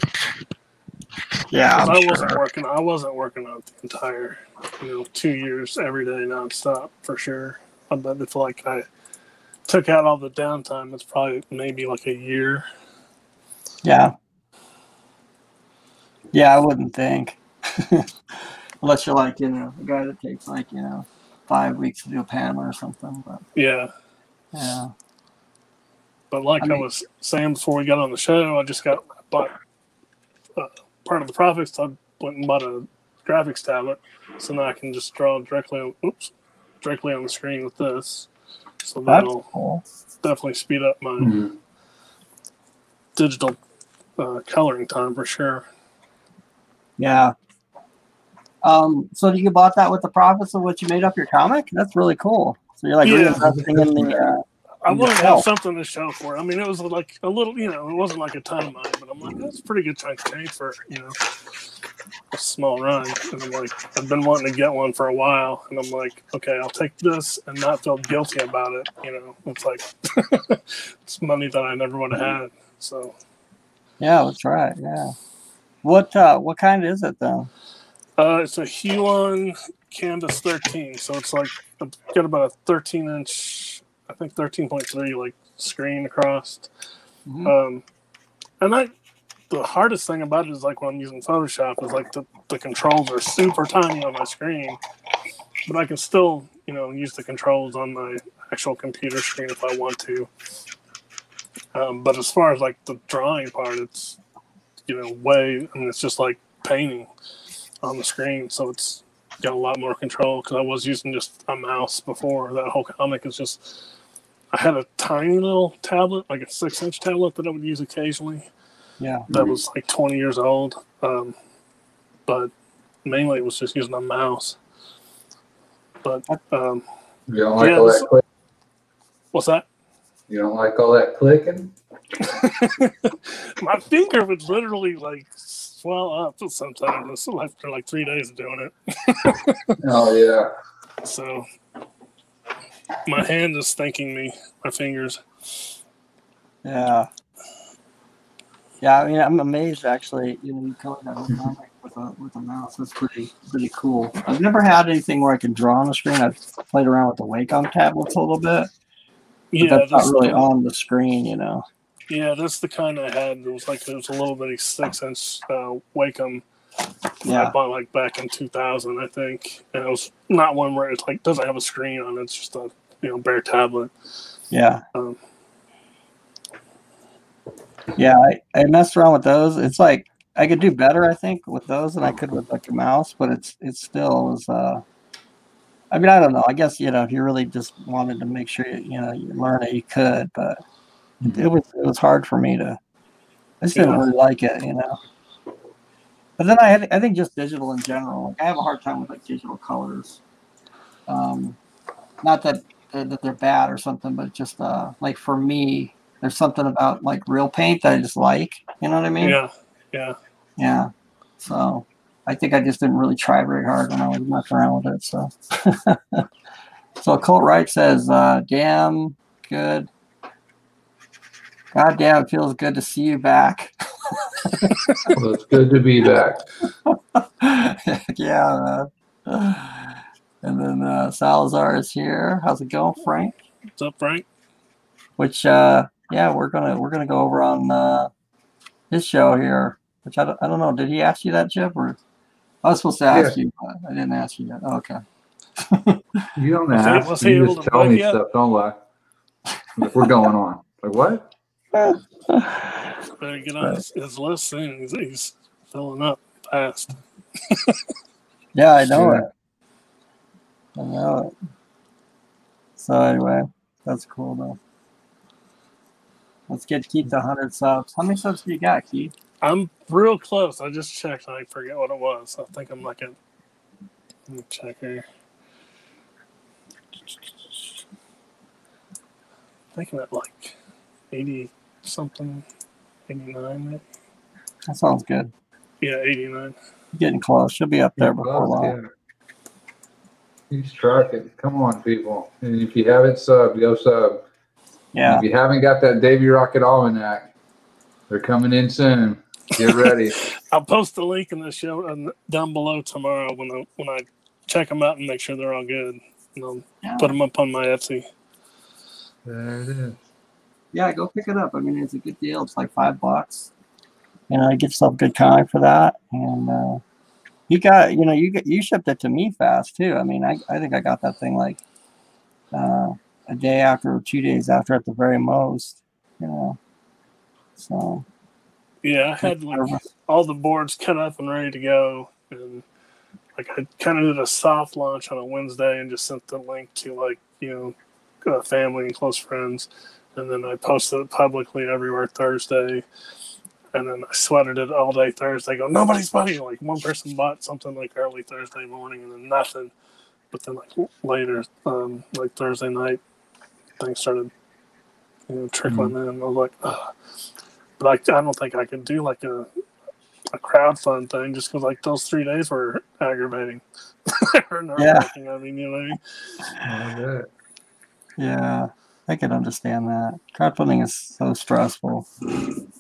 Yeah, I sure. wasn't working. I wasn't working on the entire, you know, two years every day nonstop for sure. I bet if like I took out all the downtime, it's probably maybe like a year. Yeah. Yeah, I wouldn't think. Unless you're like, you know, a guy that takes like, you know, five weeks to do a panel or something. But Yeah, yeah. but like I I, was saying before we got on the show, I just got bought uh, part of the profits. I went and bought a graphics tablet, so now I can just draw directly. On, oops, directly on the screen with this. So That's that'll cool. definitely speed up my Mhm. digital uh, coloring time for sure. Yeah. Um, so you bought that with the profits of what you made up your comic? That's really cool. So you're like Yeah. reinvesting in the. Uh, I wanted to have something to show for it. I mean, it was like a little, you know, it wasn't like a ton of money, but I'm like, that's a pretty good chunk of change for, you know, a small run. And I'm like, I've been wanting to get one for a while. And I'm like, okay, I'll take this and not feel guilty about it. You know, it's like, it's money that I never would have had. So, yeah, that's right. Yeah. What uh, what kind is it though? uh, it's a Huion Kamvas 13. So it's like, I've got about a 13 inch, I think 13.3, like screen across. Mhm. Um, and I, the hardest thing about it is like when I'm using Photoshop is like the, the controls are super tiny on my screen, but I can still, you know, use the controls on my actual computer screen if I want to. Um, but as far as like the drawing part, it's, you know, way, I mean, it's just like painting on the screen. So it's got a lot more control because I was using just a mouse before. That whole comic is just, I had a tiny little tablet, like a six inch tablet that I would use occasionally Yeah. that was like 20 years old. Um, but mainly it was just using a mouse. But um, You don't like Yeah, all that click? what's that? You don't like all that clicking? My finger would literally like swell up sometimes It's after like three days of doing it. Oh yeah. So my hand is thanking me, my fingers. Yeah. Yeah, I mean, I'm amazed actually. You know, you colored that whole comic with a with a mouse. That's pretty pretty cool. I've never had anything where I can draw on the screen. I've played around with the Wacom tablets a little bit, but Yeah, that's not really the, on the screen. You know. yeah, that's the kind I had. It was like it was a little bitty six inch uh, Wacom. Yeah. I bought like back in 2000, I think, and it was not one where it's like doesn't have a screen on it. It's just a you know bare tablet. Yeah. Um, Yeah, I, I messed around with those. It's like I could do better, I think, with those than I could with like a mouse, but it's it still is. Uh, I mean, I don't know. I guess you know if you really just wanted to make sure you, you know you learn it, you could, but it, it was it was hard for me to. I just didn't Yeah. really like it, you know. But then I had, I think just digital in general. Like I have a hard time with like digital colors. Um, not that that they're bad or something, but just uh, like for me, there's something about like real paint that I just like. You know what I mean? yeah, yeah. Yeah. So I think I just didn't really try very hard when I was messing around with it. So so Colt Wright says, uh, damn good. God damn, it feels good to see you back. Well, it's good to be back. yeah, man. And then uh, Salazar is here. How's it going, Frank? What's up, Frank? Which uh yeah, we're gonna we're gonna go over on uh his show here. Which I don't, I don't know. Did he ask you that, Jeff? Or I was supposed to ask you, but I didn't ask you yet. Oh, okay. You don't Was he- ask. was he you able just to tell me yet? stuff. Don't lie. Like we're going on. Like what? Better get on his, his list soon. He's, he's filling up fast. Yeah, I know Yeah. it. I know it. So anyway, that's cool though. Let's get Keith to 100 subs. How many subs do you got, Keith? I'm real close. I just checked. I forget what it was. I think I'm like at. Let me check here. I think I'm at like 80 something, 89 maybe. That sounds good. Yeah, 89. Getting close. She'll be up there before Close, long. Yeah. He's trucking. Come on, people. And if you haven't subbed, go sub. Yeah. If you haven't got that Davy Rocket Almanac, they're coming in soon. Get ready. I'll post the link in the show uh, down below tomorrow when I when I check them out and make sure they're all good. And I'll Yeah. put them up on my Etsy. there it is. Yeah, go pick it up. I mean, it's a good deal. It's like five bucks. You know, you get yourself a good comic for that. And uh, you got, you know, you get you shipped it to me fast too. I mean, I, I think I got that thing like uh, a day after, or two days after, at the very most. You know, so Yeah, I had like all the boards cut up and ready to go, and like I kind of did a soft launch on a Wednesday and just sent the link to like you know uh, family and close friends, and then I posted it publicly everywhere Thursday. And then I sweated it all day Thursday. Go, nobody's buying. Like one person bought something like early Thursday morning, and then nothing. But then like later, um, like Thursday night, things started, you know, trickling in. I was like, Ugh. but I, I don't think I could do like a a crowdfund thing just because like those three days were aggravating. or nerve-wracking, I mean, you know what I mean? I bet. Yeah, I can understand that. Crowdfunding is so stressful.